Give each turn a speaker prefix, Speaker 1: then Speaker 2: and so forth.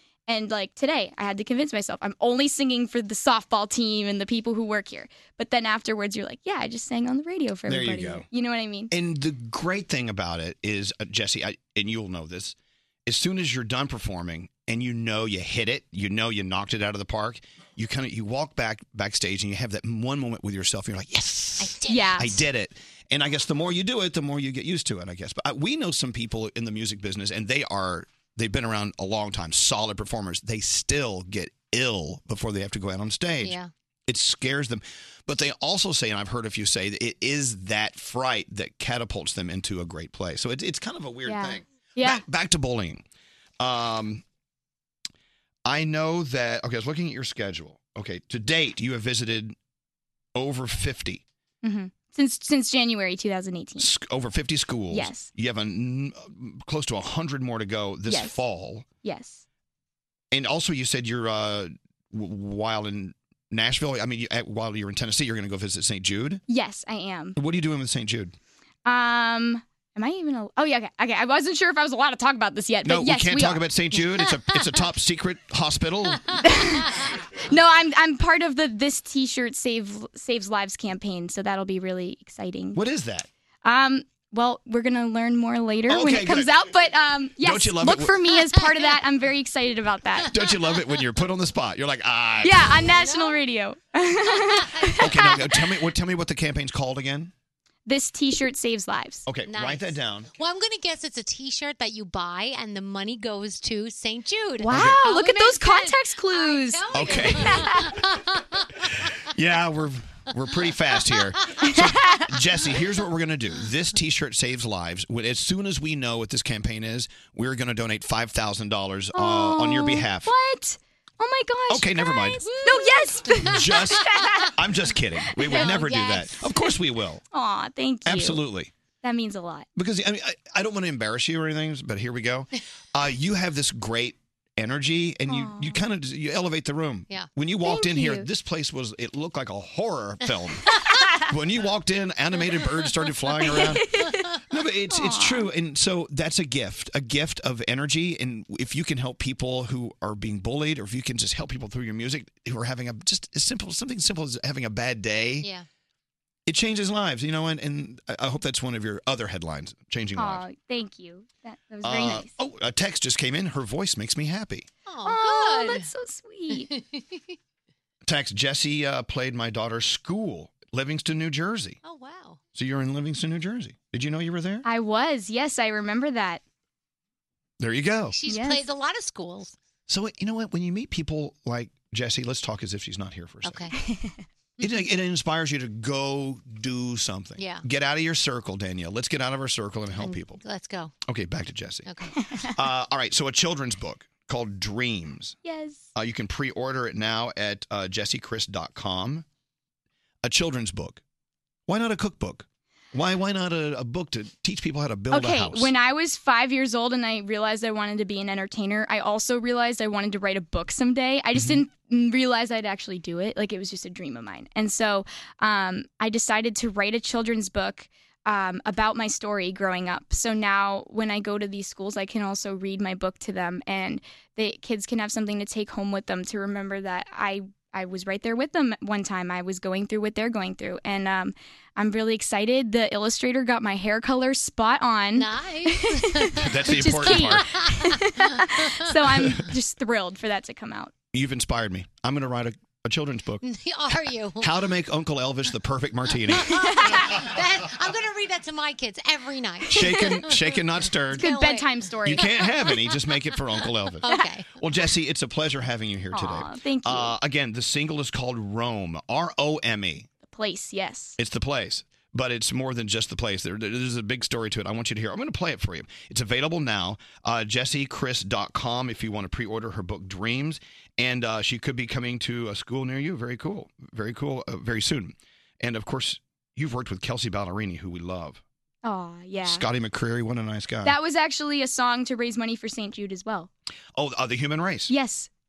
Speaker 1: And like today, I had to convince myself I'm only singing for the softball team and the people who work here. But then afterwards, you're like, yeah, I just sang on the radio for
Speaker 2: There you
Speaker 1: everybody.
Speaker 2: go.
Speaker 1: You know what I mean?
Speaker 2: And the great thing about it is, uh, Jesse, I, and you'll know this, as soon as you're done performing and you know you hit it, you know you knocked it out of the park, you kind of you walk back backstage and you have that one moment with yourself. And you're like, yes,
Speaker 1: yeah.
Speaker 2: I did it. And I guess the more you do it, the more you get used to it. I guess. But uh, we know some people in the music business, and they are they've been around a long time, solid performers. They still get ill before they have to go out on stage
Speaker 3: Yeah.
Speaker 2: it scares them. But they also say, and I've heard a few say, that it is that fright that catapults them into a great place. So it's it's kind of a weird
Speaker 1: Yeah.
Speaker 2: thing.
Speaker 1: Yeah.
Speaker 2: Back, back to bullying. Um, I know that. Okay, I was looking at your schedule. Okay, to date, you have visited over 50,
Speaker 1: hmm Since since January 2018.
Speaker 2: over 50 schools.
Speaker 1: Yes.
Speaker 2: You have a, n- close to 100 more to go this
Speaker 1: Yes.
Speaker 2: fall.
Speaker 1: Yes.
Speaker 2: And also, you said you're, uh, w- while in Nashville, I mean, you, at, while you're in Tennessee, you're going to go visit St. Jude.
Speaker 1: Yes, I am.
Speaker 2: What are you doing with St. Jude?
Speaker 1: Um, am I even? Al- oh yeah, okay, okay. I wasn't sure if I was allowed to talk about this yet.
Speaker 2: No,
Speaker 1: but yes,
Speaker 2: we can't
Speaker 1: we
Speaker 2: talk
Speaker 1: are.
Speaker 2: about St. Jude. It's a it's a top secret hospital.
Speaker 1: No, I'm I'm part of the this T-shirt save saves lives campaign, so that'll be really exciting.
Speaker 2: What is that?
Speaker 1: Um. Well, we're gonna learn more later when
Speaker 2: Okay,
Speaker 1: it comes
Speaker 2: good.
Speaker 1: out, but um, yes,
Speaker 2: Don't you love
Speaker 1: look
Speaker 2: it?
Speaker 1: for me as part of that. I'm very excited about that.
Speaker 2: Don't you love it when you're put on the spot? You're like, ah.
Speaker 1: Yeah, on national radio.
Speaker 2: Okay, now, tell me what tell me what the campaign's called again.
Speaker 1: this T-shirt saves lives.
Speaker 2: Okay, write that down.
Speaker 3: Well, I'm going to guess it's a T-shirt that you buy, and the money goes to St. Jude.
Speaker 1: Wow, look at those context clues.
Speaker 2: Okay. Yeah, we're we're pretty fast here. So, Jesse, here's what we're gonna do. This T-shirt saves lives. When- As soon as we know what this campaign is, we're gonna donate five thousand dollars uh, on your
Speaker 1: Oh,
Speaker 2: behalf.
Speaker 1: What? Oh my gosh.
Speaker 2: Okay,
Speaker 1: you
Speaker 2: never mind.
Speaker 1: guys. No, yes.
Speaker 2: Just, I'm just kidding. We would
Speaker 1: No,
Speaker 2: never
Speaker 1: yes.
Speaker 2: do that. Of course, we will.
Speaker 1: Aw, thank you.
Speaker 2: Absolutely.
Speaker 1: That means a lot.
Speaker 2: Because I mean, I, I don't want to embarrass you or anything, but here we go. Uh, you have this great energy, and you you kind of you elevate the room.
Speaker 3: Yeah.
Speaker 2: When you walked
Speaker 3: Thank
Speaker 2: in
Speaker 3: you.
Speaker 2: here, this place was it looked like a horror film. when you walked in, animated birds started flying around. No, but it's it's true, and so that's a gift, a gift of energy, and if you can help people who are being bullied, or if you can just help people through your music who are having a just as simple something simple as having a bad day.
Speaker 3: Yeah.
Speaker 2: It changes lives, you know, and, and I- I hope that's one of your other headlines, changing lives.
Speaker 1: Aw, thank you. That, that was very
Speaker 2: Uh,
Speaker 1: nice.
Speaker 2: Oh, a text just came in. Her voice makes me happy.
Speaker 1: Oh, that's so sweet.
Speaker 2: Text Jesse uh, played my daughter's school, Livingston, New Jersey.
Speaker 3: Oh wow.
Speaker 2: So you're in Livingston, New Jersey. Did you know you were there?
Speaker 1: I was. Yes, I remember that.
Speaker 2: There you go.
Speaker 3: She's played a lot of schools.
Speaker 2: So you know what? When you meet people like Jesse, let's talk as if she's not here for a second.
Speaker 3: Okay.
Speaker 2: It, it inspires you to go do something.
Speaker 3: Yeah.
Speaker 2: Get out of your circle, Danielle. Let's get out of our circle and help people.
Speaker 3: Let's go.
Speaker 2: Okay, back to Jesse.
Speaker 3: Okay.
Speaker 2: uh, all right. So a children's book called Dreams.
Speaker 1: Yes.
Speaker 2: Uh, you can pre order it now at uh, jessechris.com. A children's book. Why not a cookbook? Why why not a, a book to teach people how to build a
Speaker 1: okay,
Speaker 2: house?
Speaker 1: when I was five years old and I realized I wanted to be an entertainer, I also realized I wanted to write a book someday. I
Speaker 2: Mm-hmm.
Speaker 1: just didn't realize I'd actually do it. Like it was just a dream of mine. And so um, I decided to write a children's book um, about my story growing up. So now when I go to these schools, I can also read my book to them, and the kids can have something to take home with them to remember that I. I was right there with them one time. I was going through what they're going through, and um, I'm really excited. The illustrator got my hair color spot on.
Speaker 3: Nice.
Speaker 2: That's the
Speaker 1: Which is
Speaker 2: important
Speaker 1: key.
Speaker 2: part.
Speaker 1: so I'm just thrilled for that to come out.
Speaker 2: You've inspired me. I'm going to write a, a children's book.
Speaker 3: Are you?
Speaker 2: How to make Uncle Elvis the perfect martini.
Speaker 3: That- I'm going to read that to my kids every night.
Speaker 2: Shaken, shaken, not stirred.
Speaker 1: Good bedtime story.
Speaker 2: You can't have any. Just make it for Uncle Elvis.
Speaker 3: Okay.
Speaker 2: Well, Jesse, it's a pleasure having you here today.
Speaker 1: Aw, thank you.
Speaker 2: Uh, again, the single is called Rome. R O M E.
Speaker 1: Place, yes.
Speaker 2: It's the place, but it's more than just the place. There, there's a big story to it. I want you to hear. I'm going to play it for you. It's available now. Uh, JessieChris.com if you want to pre-order her book Dreams, and uh, she could be coming to a school near you. Very cool. Very cool. Uh, very soon. And of course, you've worked with Kelsey Ballerini, who we love.
Speaker 1: Oh, yeah.
Speaker 2: Scotty McCreery, what a nice guy.
Speaker 1: That was actually a song to raise money for St. Jude as well.
Speaker 2: oh, uh, the Human Race.
Speaker 1: Yes.